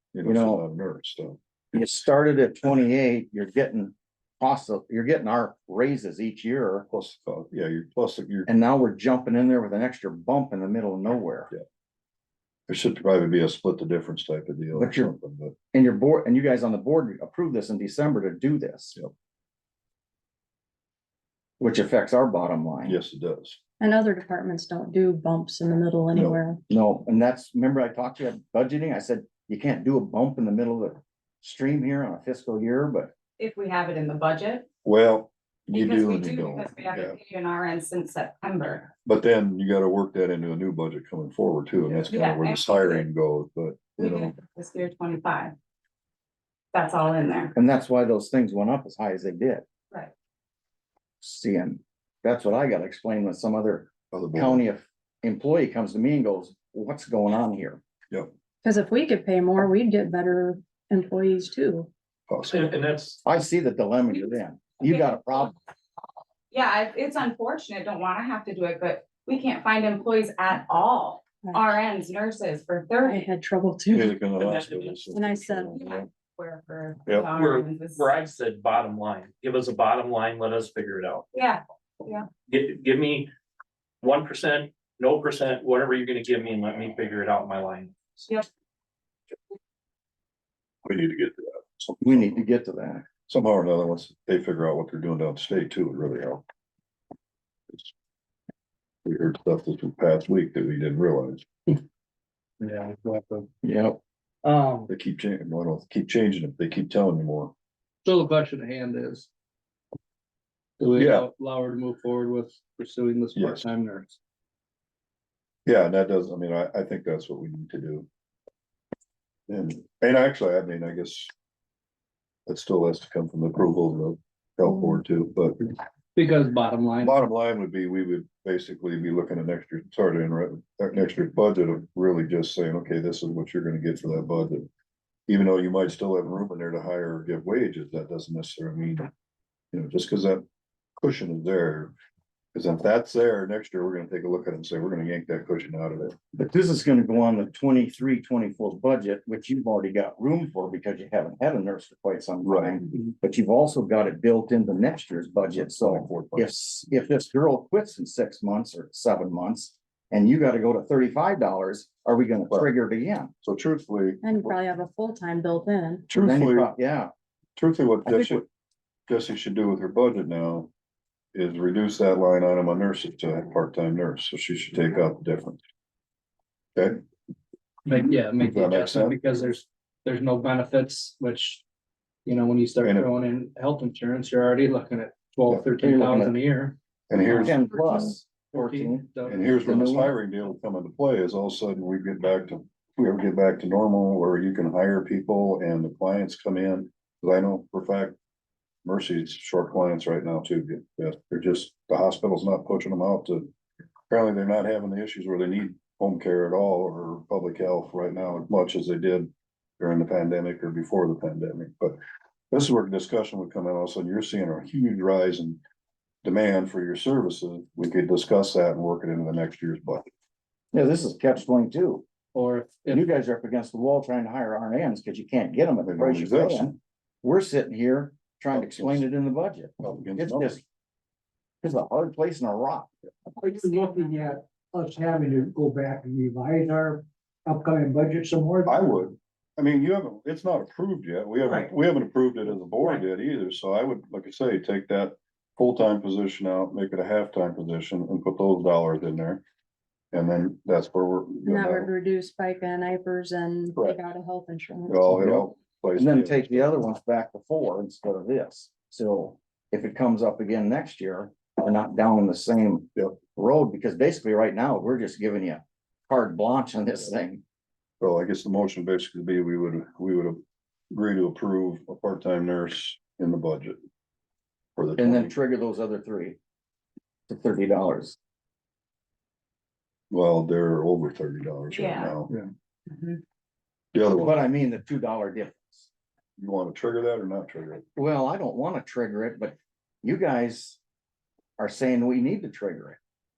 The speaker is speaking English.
you know, she's You know- not a nurse, so. You started at twenty-eight, you're getting possible, you're getting our raises each year. Plus, uh, yeah, you're plus, you're, And now we're jumping in there with an extra bump in the middle of nowhere. there should probably be a split the difference type of deal or But you're- something, but And your board, and you guys on the board approved this in December to do this. Yep. Which affects our bottom line. yes, it does. And other departments don't do bumps in the middle anywhere. No, and that's, remember I talked to you at budgeting, I said, you can't do a bump in the middle of the stream here on a fiscal year, but if we have it in the budget. Well, you Because do we and you do, don't. because we Yeah. haven't paid an RN since September. But then you gotta work that into a new budget coming forward too, and that's kind of Yeah, where the absolutely. siren goes, but, We you did know, it this year twenty-five. That's all in there. And that's why those things went up as high as they did. Right. Seeing, that's what I gotta explain when some other other board, county of- employee comes to me and goes, what's going on here? Cause if we could pay more, we'd get better employees too. possibly. And, and that's, I see the dilemma you're in. You got a problem. Yeah, I- it's unfortunate, don't wanna have to do it, but we can't find employees at all, I RNs, nurses, for I thirty. had trouble too. Music in the And that- hospital, so- And I said- Yeah. Where for. Yep. We're- RNs is- where I said bottom line, give us a bottom line, let us figure it out. Yeah, Give, give me one percent, no percent, whatever you're gonna give me and let me figure it out my line. We need to get to that. So- We need to get to that. Somehow or another, once they figure out what they're doing downstate too, it really helps. It's- We heard stuff this past week that we didn't realize. Yeah. we'll have to- Yep. Um, They keep changing, why don't, keep changing it, they keep telling you more. so the question at hand is. Do we Yeah. allow allow her to move forward with pursuing this Yes. part-time nurse? Yeah, and that does, I mean, I, I think that's what we need to do. And, and actually, I mean, I guess. That still has to come from the approval of the health board too, but Because bottom line, bottom line would be, we would basically be looking at next year, sorry to interrupt, that next year's budget of really just saying, okay, this is what you're gonna get for that budget. Even though you might still have room in there to hire or give wages, that doesn't necessarily mean, you know, just because that cushion is there. Cause if that's there, next year, we're gonna take a look at it and say, we're gonna yank that cushion out of it. But this is gonna go on the 23-24 budget, which you've already got room for because you haven't had a nurse for quite some Right. Mm-hmm. time. But you've also got it built into next year's budget, so. if, s- if this girl quits in six months or seven months, and you gotta go to thirty-five dollars, are we gonna Well- trigger it again? So truthfully, And you probably have a full-time built in. Then you truthfully, prob- Yeah, truthfully, what I think Jesse, Jesse should do with her budget now. Is reduce that line item on nurses to a part-time nurse, so she should take out the difference. Okay, make, yeah, make the Does that make sense? adjustment because there's, there's no benefits, which. You know, when you start And it- throwing in health insurance, you're already looking at twelve, Yeah, you're thirteen looking thousand a year. and here's, ten plus, fourteen, 14, so- and here's where The this new one. hiring deal will come into play, is all of a sudden we get back to, if we ever get back to normal, where you can hire people and the clients come in. Cause I know for a fact, Mercy's short clients right now too, yeah, they're just, the hospital's not pushing them out to. Apparently, they're not having the issues where they need home care at all or public health right now as much as they did during the pandemic or before the pandemic, but this is where discussion would come in, all of a sudden, you're seeing a huge rise in demand for your services, we could discuss that and work it into the next year's budget. yeah, this is catch twenty-two, Or if, and you guys are up against the wall trying to hire RNs, cause you can't get them at the They price don't you exist. can. We're sitting here trying to explain it in the budget, up against it's numbers. just. It's a hard place in a rock, Are you looking at us having to go back and revise our upcoming budget some more? I would, I mean, you haven't, it's not approved yet, we haven't, Right. we haven't approved it as a board yet either, so I would, like I say, take that. Full-time position out, make it a half-time position and put those dollars in there. And then that's where we're. you And that would know, reduce FICA and IPers and Correct. take out a health insurance. it all- it all plays and then together. take the other ones back to four instead of this, so. If it comes up again next year, we're not down the same Yep. road, because basically right now, we're just giving you carte blanche on this thing. So I guess the motion basically would be, we would, we would agree to approve a part-time nurse in the budget. For the. And then 20 trigger those other three. To thirty dollars. Well, they're over thirty dollars right Yeah. now. Mhm. The other one, But I mean the two dollar difference. you wanna trigger that or not trigger it? Well, I don't wanna trigger it, but you guys. Are saying we need to trigger